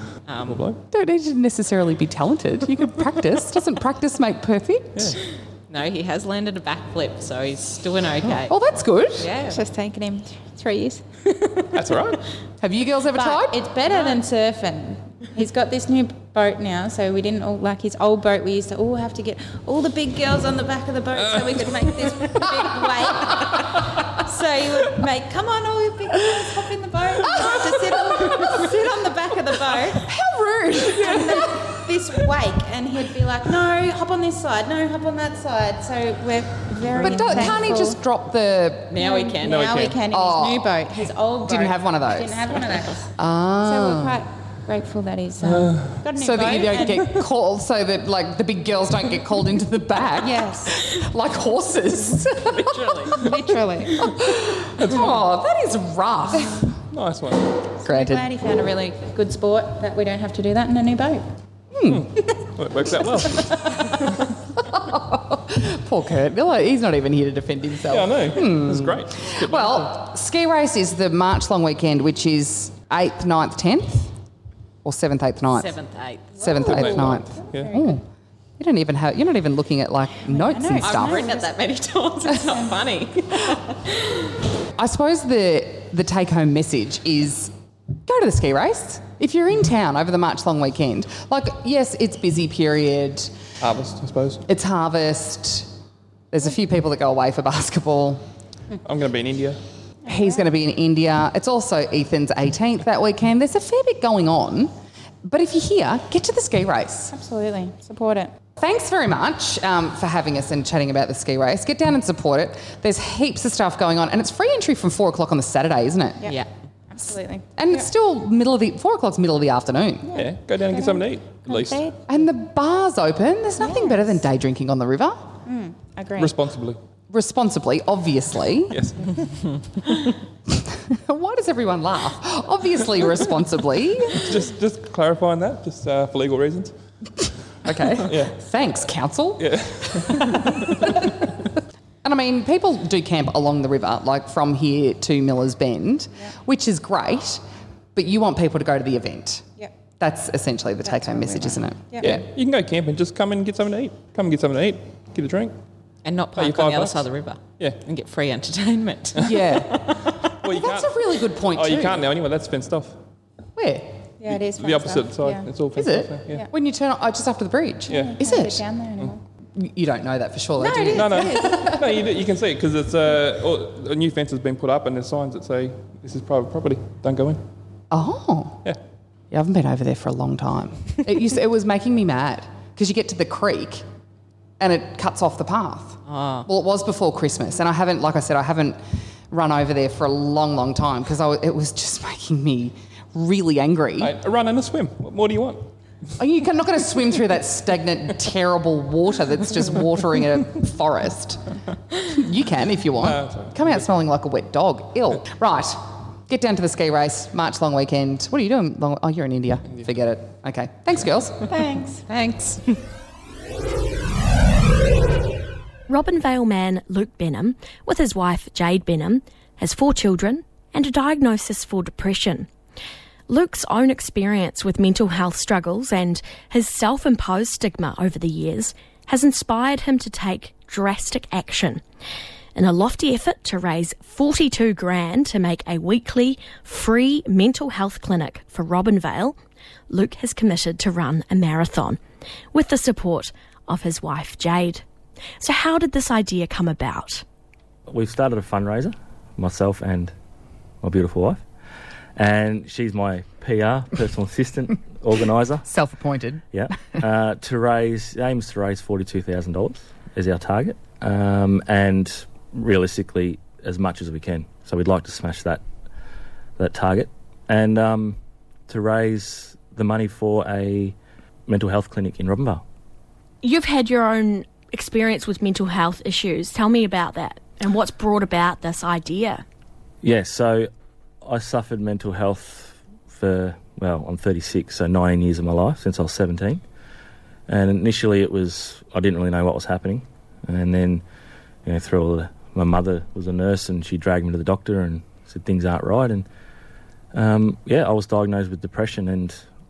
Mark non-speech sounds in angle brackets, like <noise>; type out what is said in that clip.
Probably. <laughs> don't need to necessarily be talented. You could practice. Doesn't practice make perfect? No, he has landed a backflip, so he's doing okay. Oh, that's good. Yeah. It's just taken him th- three years. That's all right. Have you girls ever But tried? it's better than surfing. He's got this new boat now, so we didn't all like his old boat. We used to all have to get all the big girls on the back of the boat so we could make <laughs> this big wave. So you would make, come on, all you big girls, hop in the boat. You have to sit on, sit on the back of the boat How rude. and then this wake, and he'd be like, no, hop on this side, no, hop on that side. So we're very. But don't, can't he thankful. just drop the? Now he can. No, now he we can. can in Oh. his new boat, his old boat. Didn't have one of those. Ah. Didn't have one <laughs> of those. So we're quite grateful that he's um, <sighs> got a new So that you boat don't and- get called, so that like the big girls don't get called into the back. <laughs> Yes, Like <laughs> horses. <laughs> literally. oh, that is <laughs> rough. Nice one. Glad Granted. he found a really good sport that we don't have to do that in a new boat. Well, it works out well. Poor Kurt Miller. He's not even here to defend himself. Yeah, I know. That's great. Well, ski race is the March long weekend, which is 8th, 9th, 10th? Or 7th, 8th, 9th? Seventh, eighth. Seventh, eighth, ninth. Yeah. Ooh. You don't even have. You're not even looking at like notes know. and I've stuff. I've written it that many <laughs> times. It's not funny. I suppose the the take home message is go to the ski race if you're in town over the March long weekend. Like, yes, it's busy period. Harvest, I suppose. It's harvest. There's a few people that go away for <laughs> basketball. I'm going to be in India. He's going to be in India. It's also Ethan's 18th that weekend. There's a fair bit going on. But if you're here, get to the ski race. Absolutely, support it. Thanks very much um, for having us and chatting about the ski race. Get down and support it. There's heaps of stuff going on, and it's free entry from four o'clock on the Saturday, isn't it? Yeah. Absolutely. And it's still middle of the four o'clock's middle of the afternoon. Yeah, go down and get something to eat, at least. They And the bar's open. There's nothing better than day drinking on the river. agree. Responsibly. Responsibly, obviously. <laughs> Yes. Why does everyone laugh? Obviously, responsibly. just just clarifying that, just uh, for legal reasons. Okay. Yeah. Thanks, council. <laughs> Yeah. <laughs> and I mean, people do camp along the river, like from here to Miller's Bend, which is great, but you want people to go to the event. Yep. That's essentially the take home message, isn't it? Yep. Yeah. You can go camping, just come and get something to eat. Come and get something to eat, get a drink. And not Oh, you park five on the other bucks? side of the river. Yeah. And get free entertainment. Yeah. Well, <laughs> you That's can't. a really good point, oh, too. you can't now anyway, that's fenced off. Where? Yeah, it is. The opposite side, Yeah. it's all Is fenced it? off now. Yeah. When you turn oh, just after the bridge. Yeah. Is Can't get it? Mm. down there anymore. You don't know that for sure, though, No, do it you? is. No, no, it <laughs> is. no. You, you can see it because it's uh, all- a new fence has been put up, and there's signs that say this is private property. Don't go in. Oh. Yeah. Yeah, I haven't been over there for a long time. It, used it was making me mad because you get to the creek and it cuts off the path. Well, it was before Christmas, and I haven't, like I said, I haven't run over there for a long, long time because it was just making me really angry. Mate, a run and a swim. What more do you want? Oh, You're not going to swim through that stagnant, terrible water that's just watering a forest. You can if you want. Come out smelling like a wet dog. Ill. Right. Get down to the ski race. March long weekend. What are you doing? Long- oh, you're in India. Forget it. Okay. Thanks, girls. Thanks. Thanks. Robin Vale man Luke Benham, with his wife Jade Benham, has four children and a diagnosis for depression. Luke's own experience with mental health struggles and his self imposed stigma over the years has inspired him to take drastic action. In a lofty effort to raise 42 grand to make a weekly free mental health clinic for Robin Vale, Luke has committed to run a marathon with the support of his wife Jade. So, how did this idea come about? We've started a fundraiser, myself and my beautiful wife, and she's my PR, personal assistant, organizer. Self appointed. Yeah, uh, to raise aims to raise forty two thousand dollars is our target, um, and realistically as much as we can. So we'd like to smash that that target, and um, to raise the money for a mental health clinic in Robinvale. You've had your own experience with mental health issues. Tell me about that and what's brought about this idea. Yeah, so I suffered mental health for, well, I'm 36, so 19 years of my life since I was 17. And initially it was, I didn't really know what was happening. And then, you know, through all the, my mother was a nurse and she dragged me to the doctor and said things aren't right. And um, yeah, I was diagnosed with depression and